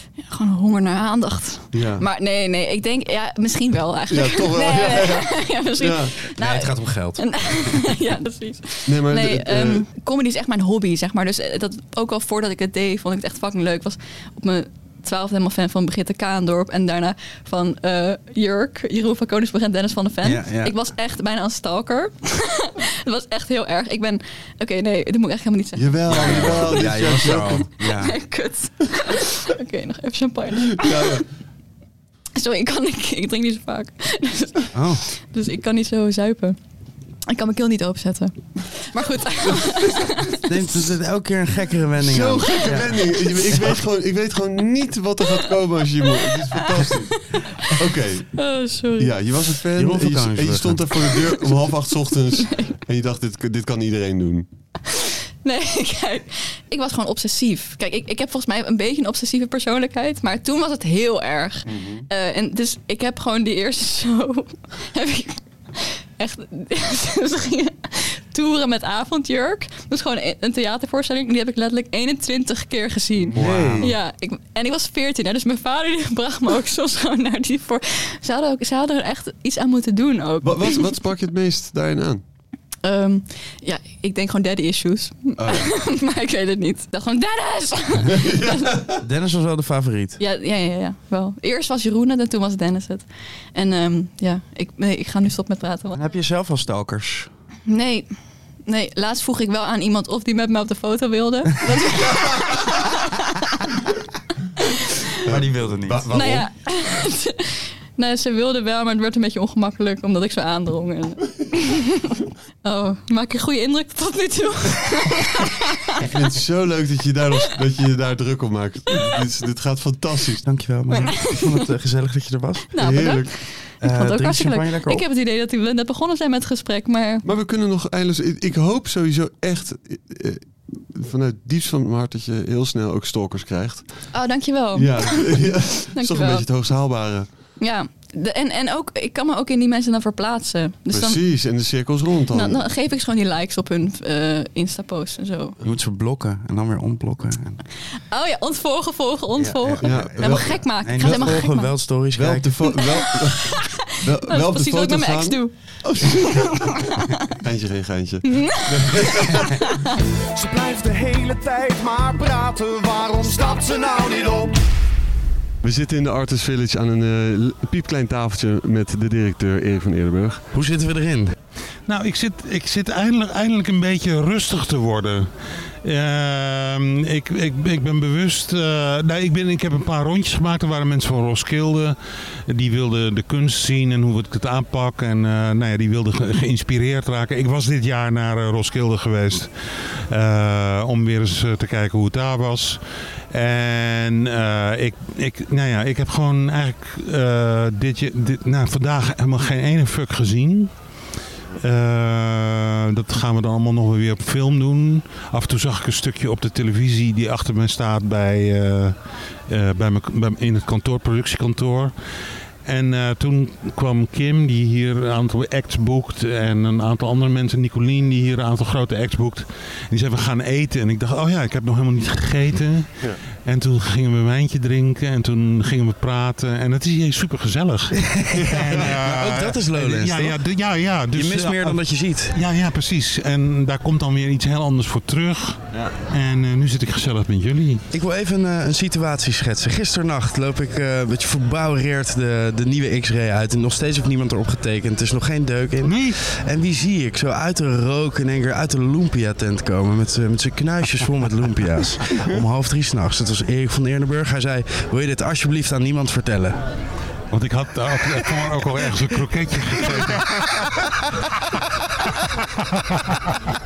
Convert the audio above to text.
Gewoon honger naar aandacht. Ja. Maar nee, nee, ik denk, ja, misschien wel eigenlijk. Ja, toch wel. Nee, Ja, nee, ja. nee. Ja, misschien. Ja. Nou, om geld. ja, precies. Nee, maar nee, het, eh, ehm, comedy is echt mijn hobby, zeg maar. Dus eh, dat, ook al voordat ik het deed, vond ik het echt fucking leuk. Ik was op mijn twaalfde helemaal fan van Brigitte Kaandorp. En daarna van eh, Jurk, Jeroen van Koningsbrug en Dennis van de Ven. Ja, ja. Ik was echt bijna een stalker. Het was echt heel erg. Ik ben... Oké, nee, dat moet ik echt helemaal niet zeggen. Jawel, jawel. dit Ja, je is was juist er wel- al. Ja. Nee, kut. Oké, nog even champagne. Ja, ja. Sorry, ik, kan, ik, ik drink niet zo vaak. Dus, Oh. dus ik kan niet zo zuipen. Ik kan mijn keel niet openzetten. Maar goed. Neemt dus het elke keer een gekkere wending Zo'n aan. gekke Ja. wending. Ik weet, gewoon, ik weet gewoon niet wat er gaat komen als je moet. Het is fantastisch. Oké. Oh, sorry. Ja, je was een fan Jeroen en van je, en je Koningsbrugge. stond daar voor de deur om half acht 's ochtends. En je dacht, dit, dit kan iedereen doen. Nee, kijk. Ik was gewoon obsessief. Kijk, ik, ik heb volgens mij een beetje een obsessieve persoonlijkheid. Maar toen was het heel erg. Eh, en dus ik heb gewoon die eerste show... heb ik echt... ze gingen toeren met avondjurk. Dus gewoon een- een theatervoorstelling. Die heb ik letterlijk 21 keer gezien. Wauw. Ja, ik, en ik was 14. Hè, dus mijn vader die bracht me ook soms gewoon naar die voor... Ze hadden, ook, ze hadden er echt iets aan moeten doen ook. Wat, wat, wat sprak je het meest daarin aan? Ehm, ja, ik denk gewoon daddy issues. Oh, maar ik weet het niet. Ik dacht gewoon, Dennis! Dennis was wel de favoriet. ja, ja, ja, ja, wel. Eerst was Jeroen het en toen was Dennis het. En ehm, ja, ik, nee, ik ga nu stop met praten. En want- heb je zelf al stalkers? Nee, nee, laatst vroeg ik wel aan iemand of die met me op de foto wilde. Maar die wilde niet. nou ja, nou, ze wilde wel, maar het werd een beetje ongemakkelijk omdat ik zo aandrong. En... oh, maak ik een goede indruk tot nu toe? Ik vind het zo leuk dat je daar, nog- dat je, je daar druk op maakt. Dit, is- dit gaat fantastisch. Dankjewel, man. Ik vond het eh, gezellig dat je er was. Nou, bedankt. Heerlijk. Eh, Ik vond het ook drink hartstikke champagne leuk. lekker Ik op. heb het idee dat we net begonnen zijn met het gesprek, maar... Maar we kunnen nog eindeloos... Ik ik hoop sowieso echt... eh, eh, Vanuit het diepst van mijn hart dat je heel snel ook stalkers krijgt. Oh, dankjewel. Ja, ja. dat is toch een Dankjewel. beetje het hoogst haalbare. Ja, de- en, en ook, ik kan me ook in die mensen dan verplaatsen. Dus dan, Precies, en de cirkels rond dan. dan, dan geef ik ze gewoon die likes op hun eh Insta-posts en zo. Je moet ze blokken en dan weer ontblokken. En- Oh ja, ontvolgen, volgen, Ja, ja, ontvolgen. Ja, ja. helemaal Wel- gek maken. en Ik ga wel het helemaal gek volgen, maken. wel stories Wel op de, kijken. fo- wel, wel, Dat wel op de is precies wat ik foto met mijn ex gaan. doe. Geintje, geen geintje. Mhm. Ze blijft de hele tijd maar praten, waarom stapt ze nou niet op? We zitten in de Artist Village aan een eh, piepklein tafeltje met de directeur Erik van Eerdenburg. Hoe zitten we erin? Nou, ik zit, ik zit eindelijk, eindelijk een beetje rustig te worden. Ehm, ik, ik, ik ben bewust. eh, nou, ik, ben, ik heb een paar rondjes gemaakt. Er waren mensen van Roskilde. Die wilden de kunst zien en hoe ik het aanpak. En eh, nou ja, die wilden ge- geïnspireerd raken. Ik was dit jaar naar eh, Roskilde geweest. eh, om weer eens eh, te kijken hoe het daar was. En eh, ik, ik, nou ja, ik heb gewoon eigenlijk eh, dit, je- dit, nou, vandaag helemaal geen ene fuck gezien. Eh, dat gaan we dan allemaal nog weer op film doen. Af en toe zag ik een stukje op de televisie die achter me staat bij, eh, eh, bij me, bij, in het kantoor, productiekantoor. En eh, toen kwam Kim, die hier een aantal acts boekt. En een aantal andere mensen, Nicolien, die hier een aantal grote acts boekt. En die zei, we gaan eten. En ik dacht, oh ja, ik heb nog helemaal niet gegeten. Ja. En toen gingen we wijntje drinken. En toen gingen we praten. En het is hier super gezellig. ook dat is Lowlands, Ja, toch? ja, d- ja, ja. Dus, Je mist meer dan dat je ziet. Ja, ja, precies. En daar komt dan weer iets heel anders voor terug. En eh, nu zit ik gezellig met jullie. Ik wil even een, eh, een situatie schetsen. Gisternacht loop ik eh, een beetje verbouwereerd de, de nieuwe X-ray uit. En nog steeds heeft niemand erop getekend. Er is nog geen deuk in. En wie zie ik zo uit de rook in één keer uit de Lumpia-tent komen. Met, z'n- met zijn knuisjes vol met Lumpia's. Om half drie s'nachts. Het was Erik van Eerdenburg. Hij zei: Wil je dit alsjeblieft aan niemand vertellen? Want ik had daarvoor ook al ergens een kroketje gegeten.